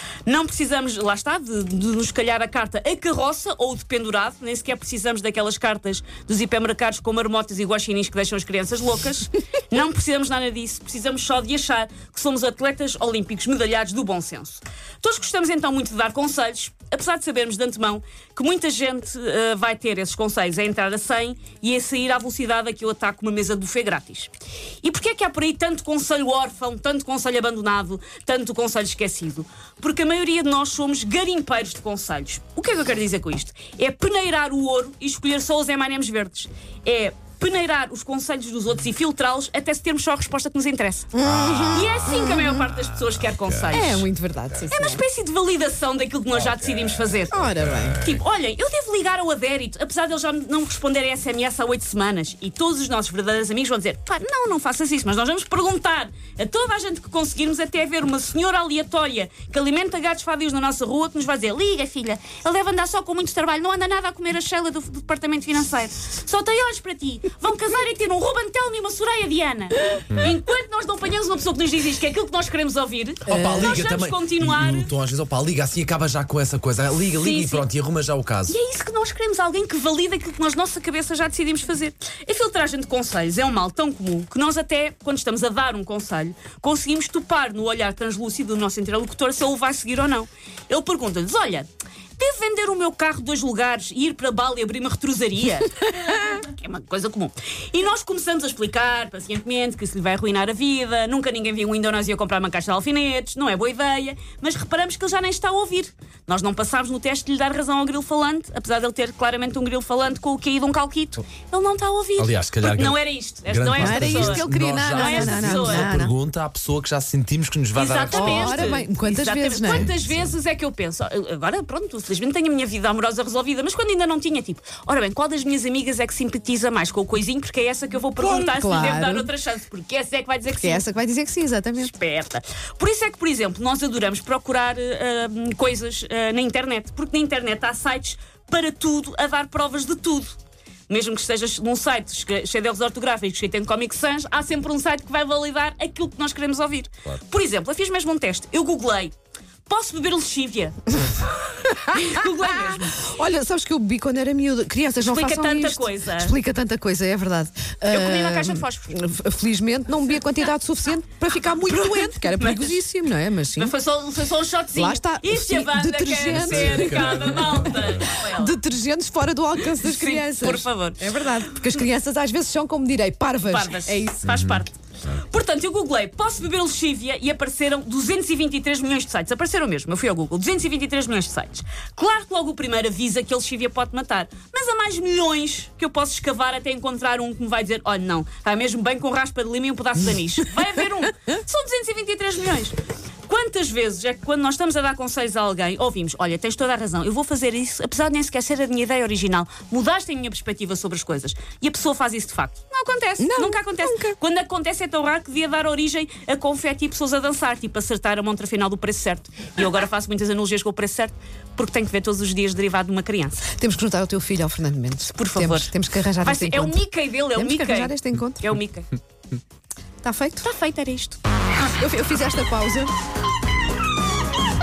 Não precisamos, lá está, de, de nos calhar a carta a carroça ou o dependurado, nem sequer precisamos daquelas cartas dos hipermercados com marmotas e guaxinins que deixam as crianças loucas. Não precisamos nada disso, precisamos só de achar que somos atletas olímpicos medalhados do bom senso. Todos gostamos então muito de dar conselhos, apesar de sabermos de antemão que muita gente eh, vai ter esses conselhos a entrar a 100 e a sair à velocidade a que eu ataco uma mesa de buffet grátis. E porquê é que há por aí tanto conselho órfão, tanto conselho abandonado, tanto conselho esquecido? Porque a maioria de nós somos garimpeiros de conselhos. O que é que eu quero dizer com isto? É peneirar o ouro e escolher só os M&M's verdes. É peneirar os conselhos dos outros e filtrá-los até se termos só a resposta que nos interessa. E é assim que a maior parte das pessoas quer conselhos. É muito verdade, sim. É uma espécie de validação daquilo que nós já decidimos fazer. Ora É. bem. Tipo, olhem, eu devo ligar ao adérito, apesar de ele já não me responder a SMS há oito semanas. E todos os nossos verdadeiros amigos vão dizer: pá, não, não faças isso, mas nós vamos perguntar a toda a gente que conseguirmos até haver uma senhora aleatória que alimenta gatos fadios na nossa rua que nos vai dizer: liga, filha, ele deve andar só com muito trabalho, não anda nada a comer a Sheila do, do departamento financeiro. Só tem olhos para ti. Vão casar e ter um Ruben Telmo e uma Soraya Diana. Hum. Enquanto nós não apanhamos uma pessoa que nos diz isto, que é aquilo que nós queremos ouvir, Opa, nós vamos liga também. Hum, continuar. No tom, às vezes, opa, liga assim, acaba já com essa coisa. Liga, liga Sim, e sim. pronto, e arruma já o caso. E é isso que nós queremos, alguém que valide aquilo que nós, nossa cabeça, já decidimos fazer. A filtragem de conselhos é um mal tão comum que nós até, quando estamos a dar um conselho, conseguimos topar no olhar translúcido do nosso interlocutor se ele o vai seguir ou não. Ele pergunta-lhes, olha... Devo vender o meu carro dois lugares e ir para Bali abrir uma retrosaria? que é uma coisa comum. E nós começamos a explicar pacientemente que se lhe vai arruinar a vida, nunca ninguém viu um Indonésia comprar uma caixa de alfinetes, não é boa ideia, mas reparamos que ele já nem está a ouvir. Nós não passámos no teste de lhe dar razão ao grilo falante, apesar de ele ter claramente um grilo falante com o QI de um calquito. Ele não está a ouvir. Oh. Aliás, se calhar. Porque não grande- era isto. Esta grande não é parte esta era das isto pessoa. vezes que ele queria. nós Não, já não, não, fazemos não, uma não, não. pergunta à pessoa que já sentimos que nos vai dar a resposta. Exatamente. Ora bem, quantas Exatamente. vezes, não é? Quantas vezes é que eu penso? Agora, pronto, felizmente tenho a minha vida amorosa resolvida, mas quando ainda não tinha, tipo, ora bem, qual das minhas amigas é que simpatiza mais com o coisinho? Porque é essa que eu vou perguntar Claro. se lhe devo dar outra chance, porque essa é que vai dizer que É sim. essa que vai dizer que sim, exatamente. Esperta. Por isso é que, por exemplo, nós adoramos procurar eh, ah, coisas ah, na internet, porque na internet há sites para tudo, a dar provas de tudo. Mesmo que estejas num site che- cheio de erros ortográficos, cheio de Comic Sans, há sempre um site que vai validar aquilo que nós queremos ouvir. Por exemplo, eu fiz mesmo um teste. Eu googlei. Posso beber lexívia? googlei mesmo. Olha, sabes que eu bebi quando era miúda. Crianças, não Explica façam tanta isto. coisa. Explica tanta coisa, é verdade. Eu comi uma Ah, caixa de fósforos. f- Felizmente não bebi a quantidade suficiente para ficar muito doente, porque era perigosíssimo, não é? Mas sim. Mas foi só, foi só um shotzinho. Lá está. E se Sim, a banda quer detergente. ser cada malta? Detergentes fora do alcance das Sim, crianças. por favor. É verdade, porque as crianças às vezes são, como direi, parvas. parvas. É isso. Faz parte. Portanto, eu googlei, posso beber lexívia? E apareceram 223 milhões de sites. Apareceram mesmo, eu fui ao Google, 223 milhões de sites. Claro que logo o primeiro avisa que a lexívia pode matar, mas há mais milhões que eu posso escavar até encontrar um que me vai dizer: olha, não, está mesmo bem com raspa de lima e um pedaço de anis. Vai haver um. São 223 milhões. Quantas vezes é que quando nós estamos a dar conselhos a alguém, ouvimos, olha, tens toda a razão, eu vou fazer isso, apesar de nem sequer ser a minha ideia original, mudaste a minha perspectiva sobre as coisas. E a pessoa faz isso de facto. Não acontece. Não, nunca acontece. nunca. Quando acontece é tão raro que devia dar origem a confete e pessoas a dançar, tipo acertar a montra final do preço certo. E eu agora faço muitas analogias com o preço certo, porque tenho que ver todos os dias derivado de uma criança. Temos que juntar o teu filho ao Fernando Mendes. Por favor. Temos, temos que arranjar Vai este ser- é o encontro. Mickey dele, é o Temos que Mickey. arranjar este encontro. É o Mickey. Está feito? Está feito, era isto. Eu, eu fiz esta pausa.